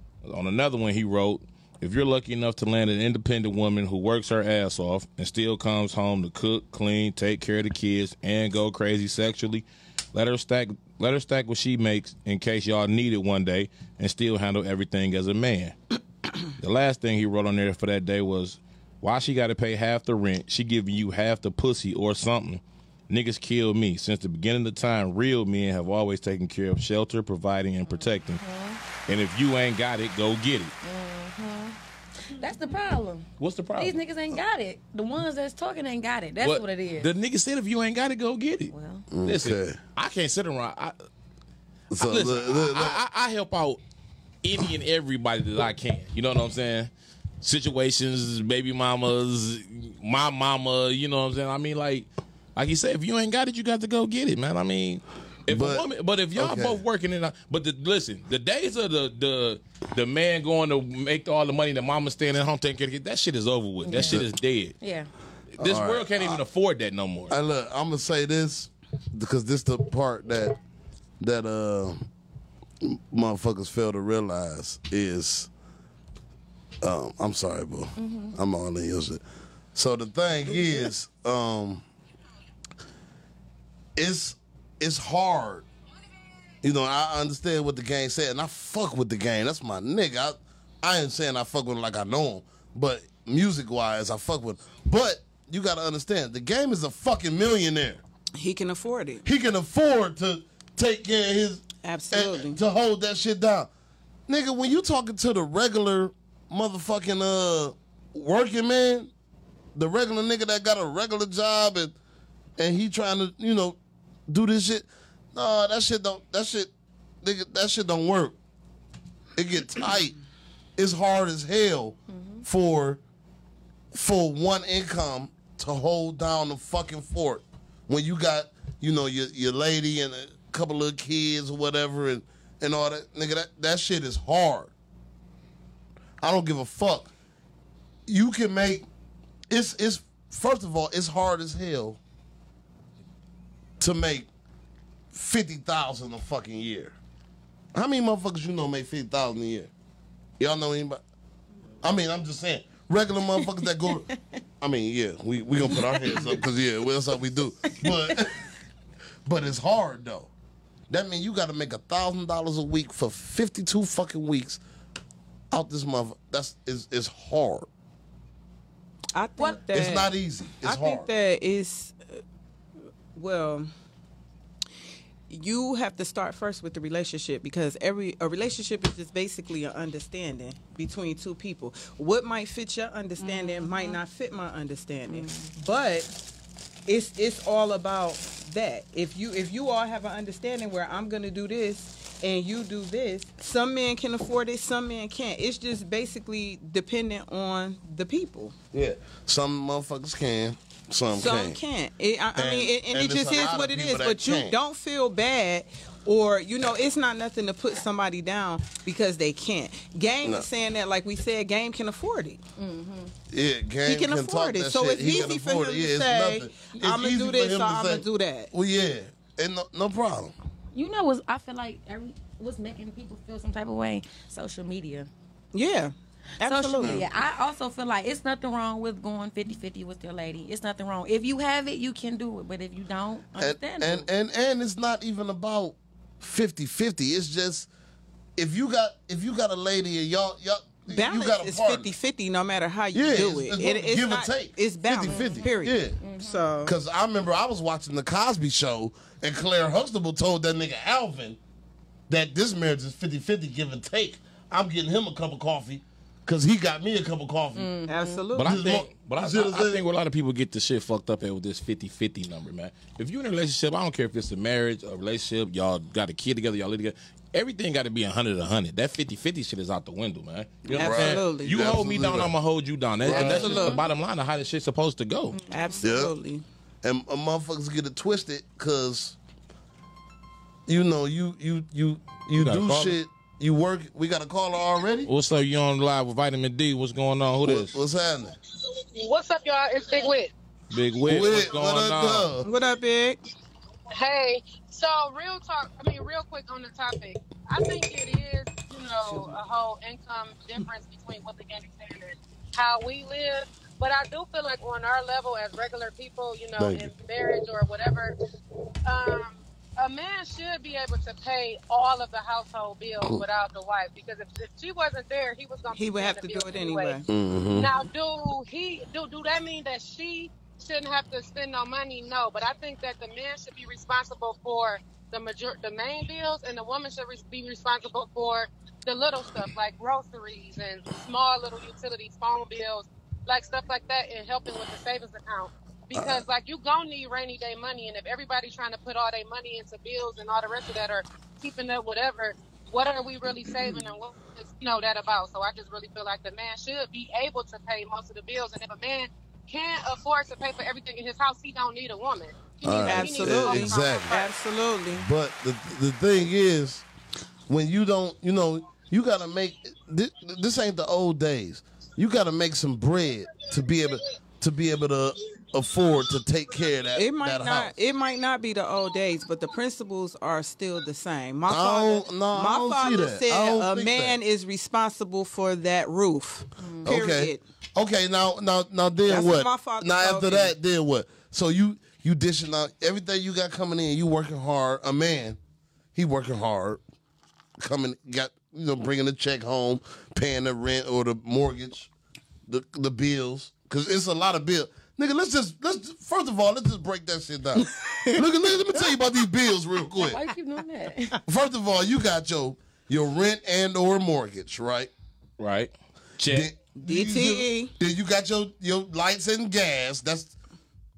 On another one, he wrote, "If you're lucky enough to land an independent woman who works her ass off and still comes home to cook, clean, take care of the kids, and go crazy sexually, let her stack let her stack what she makes in case y'all need it one day, and still handle everything as a man." the last thing he wrote on there for that day was, "Why she got to pay half the rent? She giving you half the pussy or something." Niggas kill me. Since the beginning of time, real men have always taken care of shelter, providing, and protecting. And if you ain't got it, go get it. That's the problem. What's the problem? These niggas ain't got it. The ones that's talking ain't got it. That's what, it is. The nigga said if you ain't got it, go get it. well, Listen, Okay. I can't sit around. I, So listen, look, look, look. I, I, I help out any and everybody that I can. You know what I'm saying? Situations, baby mamas, my mama. You know what I'm saying? I mean, like, like you said, if you ain't got it, you got to go get it, man. I mean, if But- a woman, but if y'all okay. both working in, a, but the, listen, the days of the the the man going to make all the money, the mama staying at home taking care of the kids, that shit is over with. That shit is dead. yeah. This All right. world can't even afford that no more. I look, I'm gonna say this because this the part that that uh motherfuckers fail to realize is um I'm sorry, bro. I'm all in your shit. So the thing is, um it's it's hard. You know, I understand what the gang said, and I fuck with the gang. That's my nigga. I, I ain't saying I fuck with him like I know him, but music wise, I fuck with him. But you gotta understand, the game is a fucking millionaire. he can afford it. He can afford to take care of his Absolutely. and to hold that shit down. Nigga, when you talking to the regular motherfucking uh working man, the regular nigga that got a regular job and and he trying to, you know, do this shit, nah, that shit don't that shit nigga that shit don't work. It get tight. It's hard as hell for for one income to hold down the fucking fort when you got you know your your lady and a couple of kids or whatever and and all that nigga that that shit is hard. I don't give a fuck. You can make it's it's first of all it's hard as hell to make fifty thousand a fucking year. How many motherfuckers you know make fifty thousand a year? Y'all know anybody? I mean, I'm just saying, regular motherfuckers that go. I mean, yeah, we we gonna put our hands up because yeah, well, that's what we do. But but it's hard though. That means you got to make a thousand dollars a week for fifty two fucking weeks out this mother. That's is is hard. I think What? that It's not easy. It's I hard. think that is uh, well. You have to start first with the relationship because every a relationship is just basically an understanding between two people. What might fit your understanding might not fit my understanding, but it's it's all about that. If you if you all have an understanding where I'm gonna do this and you do this, some men can afford it, some men can't. It's just basically dependent on the people. yeah, some motherfuckers can, some, Some can't. can't. It, I, I And- mean, it, and, and it there's just a is lot of what it people is. that But you can't. don't feel bad, or you know, it's not nothing to put somebody down because they can't. Game No. is saying that, like we said, game can afford it. Yeah, game He can afford talk it. that So shit. it's He can easy for afford him it. Yeah, to it's say, nothing. It's "I'ma easy do for this him or to I'ma say, do that." Well, yeah, and no, no problem. You know what's I feel like every what's making people feel some type of way? Social media. Yeah, Social absolutely. media. I also feel like it's nothing wrong with going 50-50 with your lady. It's nothing wrong. If you have it, you can do it. But if you don't, and understand and, and and it's not even about 50-50 it's just if you got if you got a lady and y'all y'all Balance you got a is partner 50-50 no matter how you yeah do it. it it's give not, or take It's balance. 50-50 Period. yeah So because i remember i was watching the cosby show and claire huxtable told that nigga alvin that this marriage is 50-50 give and take i'm getting him a cup of coffee because he got me a cup of coffee absolutely. But I Just more- think, but I, you see what I'm I- I saying? think what a lot of people get the shit fucked up at with this 50-50 number, man. If you're in a relationship, I don't care if it's a marriage, a relationship, y'all got a kid together, y'all live together. Everything got to be 100 100. That 50-50 shit is out the window, man. You know what I'm saying? Absolutely. You hold me Absolutely down, right. I'm going to hold you down. That- That's just the Absolutely. bottom line of how this shit's supposed to go. absolutely. and uh, motherfuckers get it twisted because you know you you you you got a do caller? shit. You work. We got a caller already. What's up? You on live with Vitamin D. What's going on? Who this? What's happening? What's up, y'all? It's Big Wit. Big Wit. What's Wait, going let her on? go. What up, Big? Hey, so real talk. I mean, real quick on the topic. I think it is, you know, a whole income difference between what the game standard, how we live. But I do feel like on our level as regular people, you know, Thank in marriage or whatever, um, a man should be able to pay all of the household bills without the wife because if, if she wasn't there, he was gonna. He be would paying have to the do it bills anyway. Now, do he do do that mean that she shouldn't have to spend no money? No, but I think that the man should be responsible for the major the main bills, and the woman should res- be responsible for the little stuff like groceries and small little utilities, phone bills, like stuff like that, and helping with the savings account. Because like you gonna need rainy day money, and if everybody's trying to put all their money into bills and all the rest of that, or keeping up whatever, what are we really saving and what is you know that about? So I just really feel like the man should be able to pay most of the bills, and if a man can't afford to pay for everything in his house, he don't need a woman. He All needs- right. he needs a Absolutely. woman. Exactly. Absolutely. But the the thing is, when you don't, you know, you gotta make this, this ain't the old days. You gotta make some bread to be able to be able to afford to take care of that. It might that not. house. It might not be the old days, but the principles are still the same. My don't- father, no, I my don't see father that. I don't said a think man that. Mm. is responsible for that roof. Period. Okay. Okay. Now, now, now, then That's what? what my father now told after me. that, then what? So you you dishing out everything you got coming in. You working hard. A man, he working hard. Coming, got you know, bringing the check home, paying the rent or the mortgage, the the bills, because it's a lot of bills. Nigga, let's just let's first of all let's just break that shit down. look, look, let me tell you about these bills real quick. why you keep doing that? First of all, you got your your rent and or mortgage, right? Right. Check. Then- DTE. Then you got your your lights and gas. That's